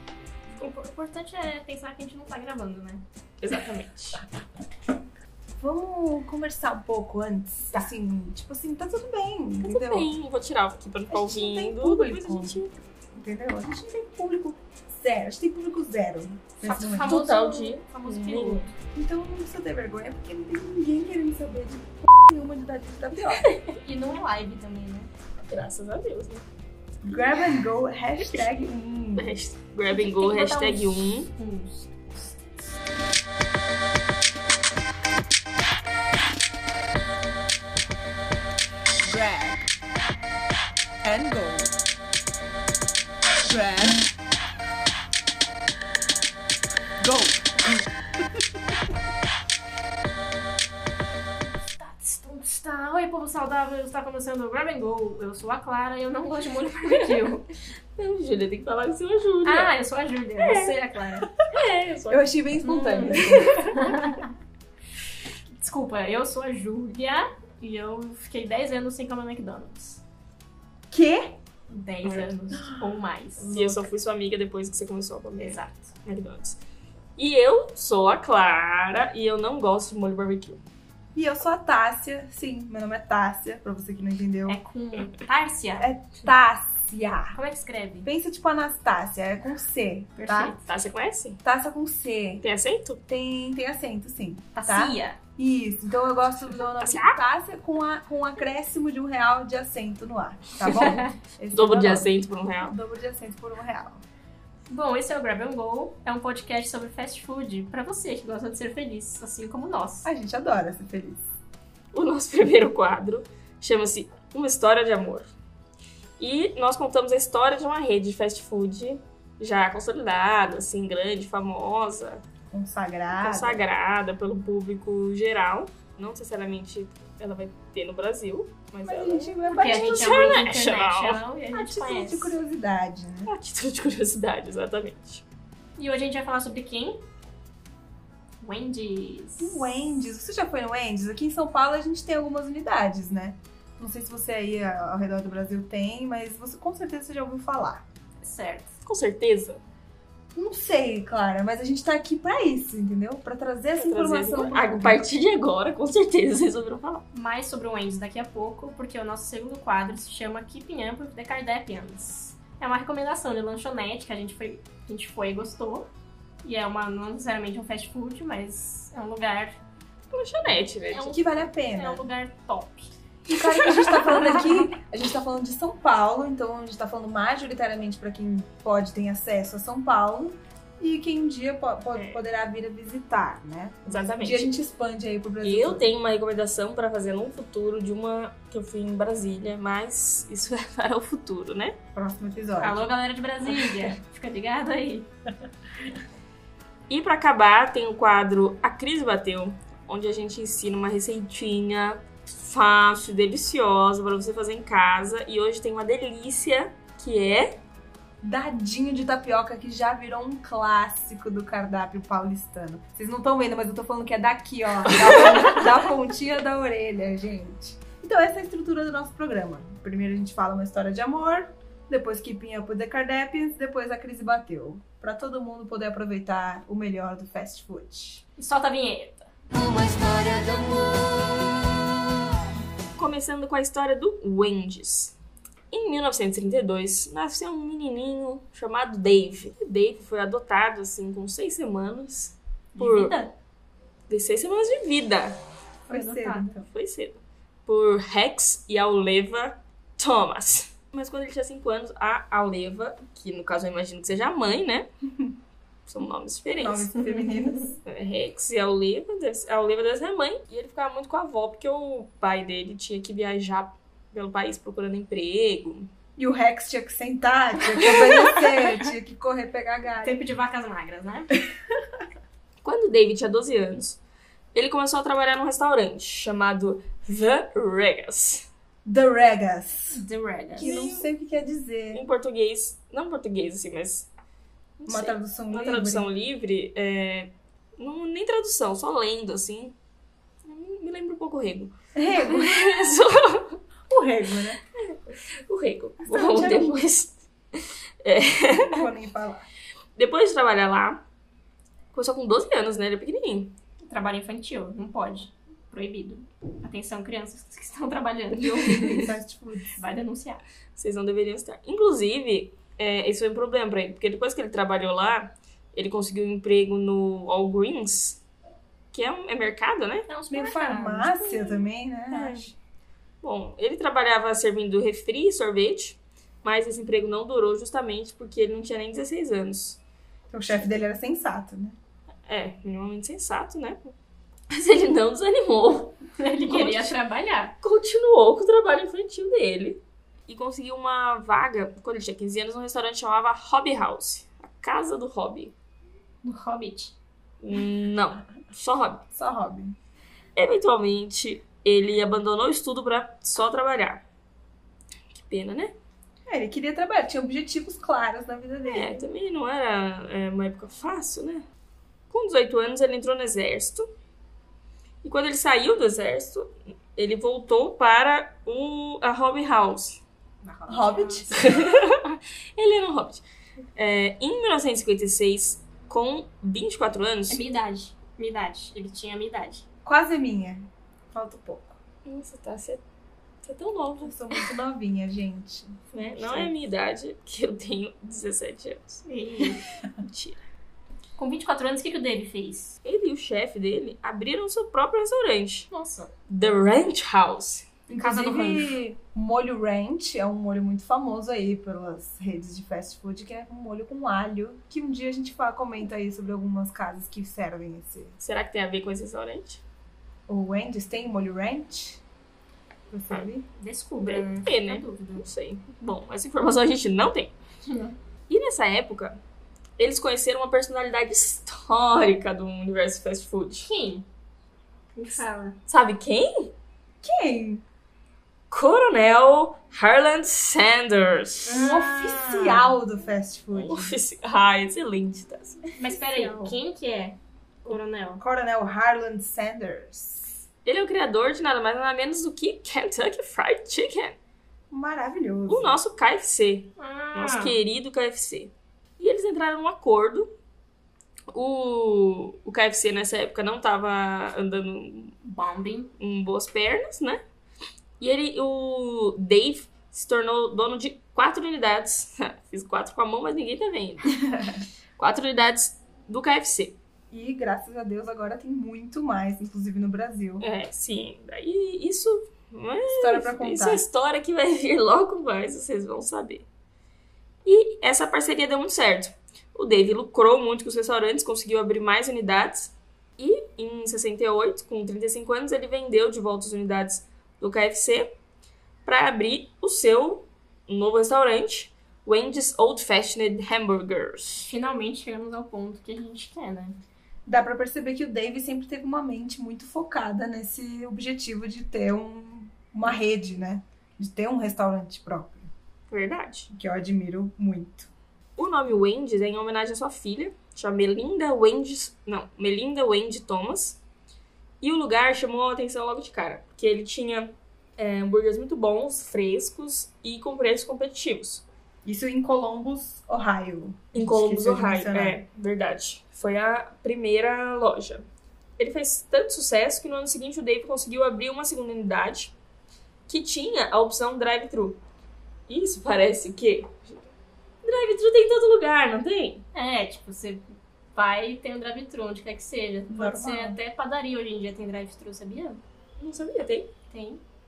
O importante é pensar que a gente não tá gravando, né? Exatamente. Vamos conversar um pouco antes. Assim, tipo assim, tá tudo bem, Tudo entendeu? bem, vou tirar aqui pra não ficar Então, A gente não tem ouvindo. público. Depois a gente Entendeu? A gente não tem público zero. A gente tem público zero. nesse Fa- momento. famoso- Total de- Famoso Hum. piloto. Então não precisa ter vergonha, porque não tem ninguém querendo saber de p nenhuma de idade da pior. E não é live também, né? Graças a Deus, né? Grab and go, hashtag hum. Hasht- Grab Tem and que go, botar hashtag uns- 1. Uns. Grab and go. Grab. Go. Tats, tats, tá. Oi, povo saudável, está começando o Grab and Go. Eu sou a Clara e eu não gosto de molho barbecue. Não, Júlia, tem que falar que você é a Júlia. ah, eu sou a Júlia, você é a Clara. é, eu sou Eu achei bem espontâneo. Hum. Desculpa, eu sou a Júlia e eu fiquei 10 anos sem comer McDonald's. Que? 10 anos ou mais. E eu só fui sua amiga depois que você começou a comer Exato. McDonald's. E eu sou a Clara e eu não gosto de molho barbecue. E eu sou a Tássia. Sim, meu nome é Tássia, pra você que não entendeu. É com Tárcia. Tássia. Como é que escreve? Pensa tipo Anastácia, é com C, tá? Perfeito. Tá, você conhece? Tássia com C. Tem acento? Tem, tem acento, sim. tá? Tássia. Isso, então eu gosto do nome de Tássia com, a, com um acréscimo de um real de acento no ar, tá bom? Esse Dobro é o de meu acento por um nome. real. Dobro de acento por um real. Bom, esse é o Grab and Go. É um podcast sobre fast food pra você que gosta de ser feliz, assim como nós. A gente adora ser feliz. O nosso primeiro quadro chama-se Uma História de Amor. E nós contamos a história de uma rede de fast food já consolidada, assim, grande, famosa, Consagrada. consagrada pelo público geral. Não necessariamente ela vai ter no Brasil, mas, Mas a ela gente vai Porque a bater gente é International. muito international e a gente a título de conhece. curiosidade, né? é a título de curiosidade, exatamente. E hoje a gente vai falar sobre quem? Wendy's. E o Wendy's, você já foi no Wendy's? Aqui em São Paulo a gente tem algumas unidades, né? Não sei se você aí a- ao redor do Brasil tem, mas você com certeza você já ouviu falar. Certo. Com certeza. Não sei, Clara, mas a gente tá aqui pra isso, entendeu? Pra trazer essa trazer informação. agora. pro A público. partir de agora, com certeza, vocês ouviram falar. Mais sobre o Wendy's daqui a pouco, porque o nosso segundo quadro se chama Keeping Up with the Kardashians. É uma recomendação de lanchonete que a gente foi, a gente foi e gostou. E é uma, não necessariamente um fast food, mas é um lugar, Lanchonete, né? É um- gente? que vale a é pena. um lugar top. E claro que a gente tá falando aqui, a gente tá falando de São Paulo, então a gente tá falando majoritariamente pra quem pode tem acesso a São Paulo e quem um dia po- po- É. poderá vir a visitar, né? Um dia a Exatamente. gente expande aí pro Brasil. E eu tenho uma recomendação pra fazer num futuro de uma que eu fui em Brasília, mas isso é para o futuro, né? Próximo episódio. Alô, galera de Brasília! Fica ligado aí. E pra acabar, tem o quadro A Crise Bateu, onde a gente ensina uma receitinha fácil, deliciosa pra você fazer em casa. E hoje tem uma delícia que é dadinho de tapioca que já virou um clássico do cardápio paulistano. Vocês não estão vendo, mas eu tô falando que é daqui, ó, da, pon- da pontinha da orelha, gente. Então essa é a estrutura do nosso programa. Primeiro a gente fala uma história de amor, depois Keeping Up with the Kardashians, depois a crise bateu. Pra todo mundo poder aproveitar o melhor do fast food. E solta a vinheta. começando com a história do Wendy's. Em 1932, nasceu um menininho chamado Dave. O Dave foi adotado assim com seis semanas, De Por- vida? de seis semanas de vida. Foi Foi cedo, adotado. então. Foi cedo. Por Rex e Auleva Thomas. Mas quando ele tinha 5 anos, a Auleva, que no caso eu imagino que seja a mãe, né? São nomes Nomes diferentes. É, femininos. Rex e Auleva, deve ser- a Auleva deve ser a mãe. E ele ficava muito com a avó, porque o pai dele tinha que viajar pelo país procurando emprego. E o Rex tinha que sentar, tinha que obedecer, tinha que correr pegar galho. Tempo de vacas magras, né? Quando David tinha 12 anos, ele começou a trabalhar num restaurante chamado The Regas. The Regas. The Regas. Que não sei o que quer dizer. Em português, não em português assim, mas. não Uma sei. tradução Uma livre. tradução livre, é, não, nem tradução, só lendo, assim. né? Me lembra um pouco o Rego. Rego. Só- O rego, né? o rico. Saúde, Ou amiga. depois. Não vou nem falar. Depois de trabalhar lá, começou com 12 anos, né? Ele é pequenininho. Trabalho infantil, não pode. Proibido. Atenção, crianças que estão trabalhando. E eu fiquei fast food. Vai denunciar. Vocês não deveriam estar. Inclusive, é, isso foi um problema pra ele, porque depois que ele trabalhou lá, ele conseguiu um emprego no All Greens, que é, um, é mercado, né? É um Meio supermercado. farmácia também, né? Acho. Bom, ele trabalhava servindo refri e sorvete, mas esse emprego não durou justamente porque ele não tinha nem 16 anos. Então, o chefe dele era sensato, né? É, minimamente sensato, né? Mas ele não desanimou, Ele queria trabalhar. continuou com o trabalho infantil dele e conseguiu uma vaga, quando ele tinha 15 anos, num restaurante que chamava Hobby House a casa do hobby. No Hobbit. Não, só hobby. Só Robin. Eventualmente, ele abandonou o estudo pra só trabalhar. Que pena, né? É, ele queria trabalhar, tinha objetivos claros na vida dele. É, também não era é, uma época fácil, né? Com 18 anos, ele entrou no exército. E quando ele saiu do exército, ele voltou para o, a Hobby House. Hobbit? Ele era um hobbit. É, em 1956, com 24 anos... É minha idade. Minha idade. Ele tinha minha idade. Quase minha. Falta um pouco. Nossa, tá, você é tão novo, Eu sou muito novinha, gente. né? Não é a minha idade, que eu tenho 17 anos. E- Mentira. Com 24 anos, o que, que o Dave fez? Ele e o chefe dele abriram seu próprio restaurante, Nossa. The Ranch House. Inclusive, Casa do molho ranch é um molho muito famoso aí pelas redes de fast food, que é um molho com alho. Que um dia a gente fala, comenta aí sobre algumas casas que servem esse. Será que tem a ver com esse restaurante? O Wendy's tem molho ranch? Você sabe? Descubra. né? Tem, Na né? dúvida. Não sei. Bom, essa informação a gente não tem. Não. E nessa época, eles conheceram uma personalidade histórica do universo fast food. Quem? Me fala. Sabe quem? Quem? Coronel Harland Sanders. Um Hum. oficial do fast food. Ofici- Ah, excelente, tá? Mas peraí, Não. quem que é? Coronel. Coronel Harlan né, Sanders. Ele é o criador de nada mais nada menos do que Kentucky Fried Chicken, Maravilhoso. o nosso KFC. Ah, Nosso querido KFC. E eles entraram num acordo. O, o KFC nessa época não tava andando Bombing. em um boas pernas, né? E ele, o Dave se tornou dono de quatro unidades. Fiz quatro com a mão, mas ninguém tá vendo. quatro unidades do KFC. E graças a Deus agora tem muito mais, inclusive no Brasil. É, sim. Daí isso. né? História pra contar. Isso é história que vai vir logo mais, vocês vão saber. E essa parceria deu muito certo. O Dave lucrou muito com os restaurantes, conseguiu abrir mais unidades. E em 68, com 35 anos, ele vendeu de volta as unidades do KFC para abrir o seu novo restaurante, Wendy's Old Fashioned Hamburgers. Finalmente chegamos ao ponto que a gente quer, né? Dá pra perceber que o Dave sempre teve uma mente muito focada nesse objetivo de ter um- uma rede, né? De ter um restaurante próprio, Verdade. que eu admiro muito. O nome Wendy é em homenagem à sua filha, chama Melinda Wendy. Não, Melinda Wendy Thomas. E o lugar chamou a atenção logo de cara, porque ele tinha é, hambúrgueres muito bons, frescos e com preços competitivos. Isso em Columbus, Ohio. Em Columbus, Esqueceu de Ohio. mencionar. É, verdade. Foi a primeira loja. Ele fez tanto sucesso que no ano seguinte o Dave conseguiu abrir uma segunda unidade que tinha a opção drive-thru. Isso parece que. Drive-thru tem em todo lugar, não tem? É, tipo, você vai e tem um drive-thru, onde quer que seja. Pode Normal. ser até padaria hoje em dia tem drive-thru, sabia? Não sabia, tem Tem.